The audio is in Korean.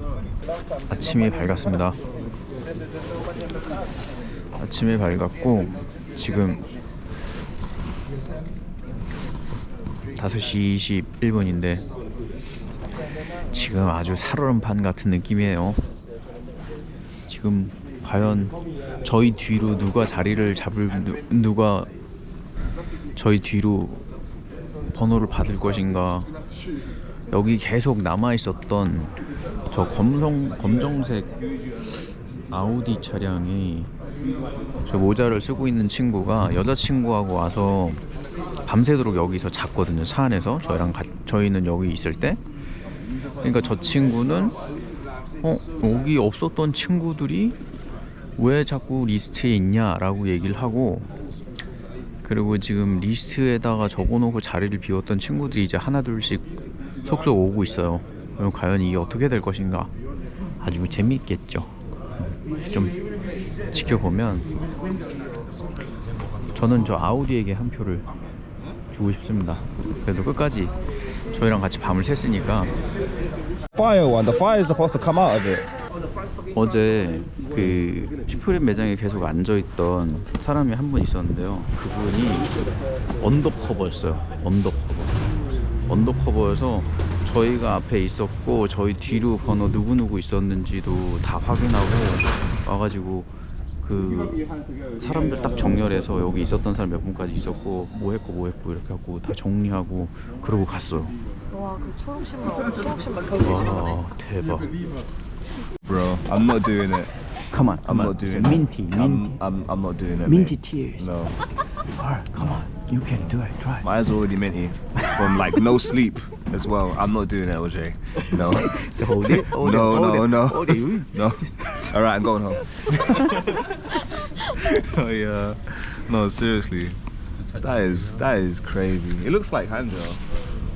아침이 밝았습니다. 아침이 밝았고 지금 5시 21분인데 지금 아주 살얼음판 같은 느낌이에요. 지금 과연 저희 뒤로 누가 자리를 잡을 누, 누가 저희 뒤로 번호를 받을 것인가 여기 계속 남아 있었던 저 검정 검정색 아우디 차량이 저 모자를 쓰고 있는 친구가 여자친구하고 와서 밤새도록 여기서 잤거든요 차 안에서 저희랑 가, 저희는 여기 있을 때 그러니까 저 친구는 어 여기 없었던 친구들이 왜 자꾸 리스트에 있냐라고 얘기를 하고 그리고 지금 리스트에다가 적어놓고 자리를 비웠던 친구들이 이제 하나둘씩 속속 오고 있어요. 그럼 과연 이게 어떻게 될 것인가? 아주 재밌겠죠. 좀 지켜보면 저는 저 아우디에게 한 표를 주고 싶습니다. 그래도 끝까지 저희랑 같이 밤을 샜으니까 Fire one. The fire is supposed to come out of it. 어제 그 슈프림 매장에 계속 앉아 있던 사람이 한 분 있었는데요. 그분이 언더커버였어요. 언더커버. 언더커버여서 저희가 앞에 있었고 저희 뒤로 번호 누구 누구 있었는지도 다 확인하고 와가지고 그 사람들 딱 정렬해서 여기 있었던 사람 몇 분까지 있었고 뭐 했고 뭐 했고 이렇게 하고 다 정리하고 그러고 갔어요. 와, 그 초록 신발, 초록 신발 결국 와 대박. Bro, I'm not doing it. Come on, I'm come on. not doing it. minty, minty, I'm, I'm, I'm not doing it. minty mate. tears. No. Alright, come on. You can do it. Try. My eyes are already minty from like no sleep as well. I'm not doing LJ. No. so hold it. Hold no, it, hold no, it, no. Hold it. No. All right, I'm going home. oh yeah. No, seriously. That is that is crazy. It looks like Hanjo